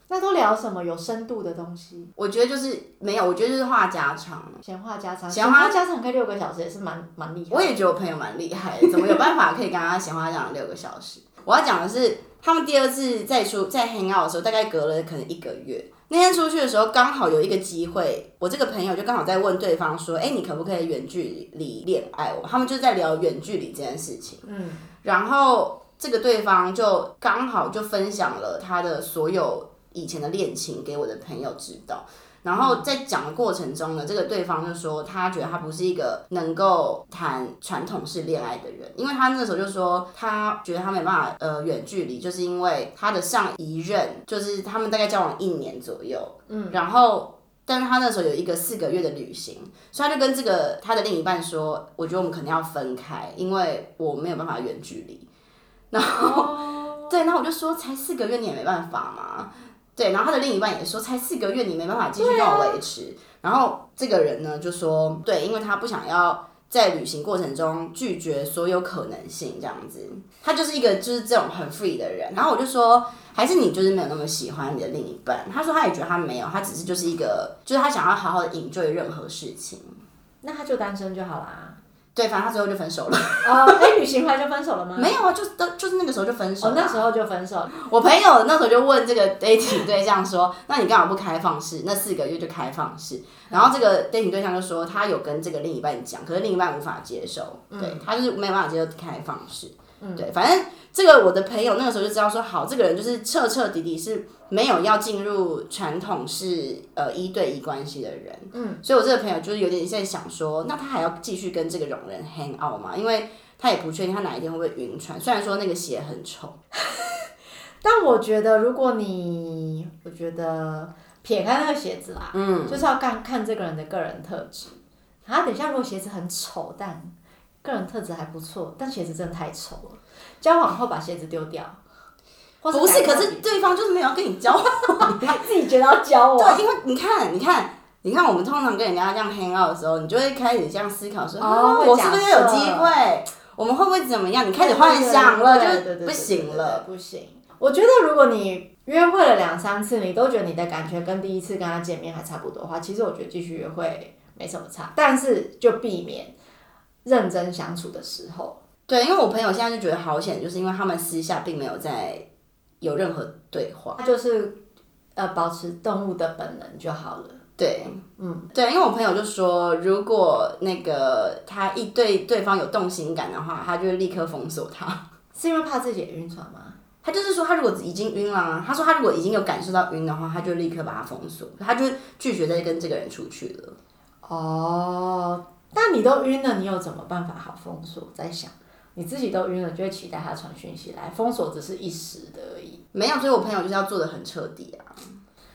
那都聊什么有深度的东西？我觉得就是没有，我觉得就是话家常。闲话家常，闲闲话话家常可以六个小时也是蛮蛮厉害的。我也觉得我朋友蛮厉害的，怎么有办法可以跟他闲话讲六个小时？我要讲的是，他们第二次再出再 hang out 的时候，大概隔了可能一个月。那天出去的时候，刚好有一个机会，我这个朋友就刚好在问对方说：“哎、你可不可以远距离恋爱？”他们就在聊远距离这件事情。嗯，然后这个对方就刚好就分享了他的所有以前的恋情给我的朋友知道。然后在讲的过程中呢，这个对方就说他觉得他不是一个能够谈传统式恋爱的人，因为他那时候就说他觉得他没办法呃远距离，就是因为他的上一任就是他们大概交往一年左右，嗯，然后。但是他那时候有一个四个月的旅行，所以他就跟这个他的另一半说：“我觉得我们可能要分开，因为我没有办法远距离。”然后、对，然后我就说：“才四个月你也没办法嘛。”对，然后他的另一半也说：“才四个月你没办法继续跟啊我维持。然后这个人呢就说：“对，因为他不想要在旅行过程中拒绝所有可能性，这样子。”他就是一个就是这种很 free 的人。然后我就说。还是你就是没有那么喜欢你的另一半？他说他也觉得他没有，他只是就是一个，就是他想要好好的 enjoy 任何事情。那他就单身就好啦。对，反正他最后就分手了。哦，哎，旅行回来就分手了吗？没有啊，就是都就是那个时候就分手哦，了。啊那时候就分手了。我朋友那时候就问这个 dating 对象说：“那你干嘛不开放式？那四个月就开放式？”然后这个 dating 对象就说他有跟这个另一半讲，可是另一半无法接受，对他就是没有办法接受开放式。对，反正这个我的朋友那个时候就知道说，好，这个人就是彻彻底底是没有要进入传统式呃一对一关系的人。嗯，所以我这个朋友就是有点在想说，那他还要继续跟这个种人 hang out 吗？因为他也不确定他哪一天会不会晕船，虽然说那个鞋很丑。但我觉得，如果你，我觉得撇开那个鞋子啦，嗯，就是要看看这个人的个人特质。啊，等一下，如果鞋子很丑，但个人特质还不错，但鞋子真的太丑了，交往后把鞋子丢掉，或不是，改造可是别对方就是没有要跟你交往。人 自己觉得要交往。对，因为你看，你看，你看，我们通常跟人家这样 hang out 的时候，你就会开始这样思考说，哦啊会我假是不是有设机会？我们会不会怎么样？你开始幻想了，对对对就对不行了。，对对对对对不行。我觉得如果你约会了两三次，你都觉得你的感觉跟第一次跟他见面还差不多的话，其实我觉得继续约会没什么差，但是就避免认真相处的时候。对，因为我朋友现在就觉得好险，就是因为他们私下并没有在有任何对话。它就是呃保持动物的本能就好了。对，嗯，对，因为我朋友就说，如果那个他一对对方有动心感的话，他就会立刻封锁他。是因为怕自己也晕船吗？他就是说，他如果已经晕了、啊，他说他如果已经有感受到晕的话，他就立刻把他封锁，他就拒绝再跟这个人出去了。哦，但你都晕了，你有怎么办法好封锁？我在想，你自己都晕了，就会期待他传讯息来，封锁只是一时的而已。没有，所以我朋友就是要做的很彻底啊。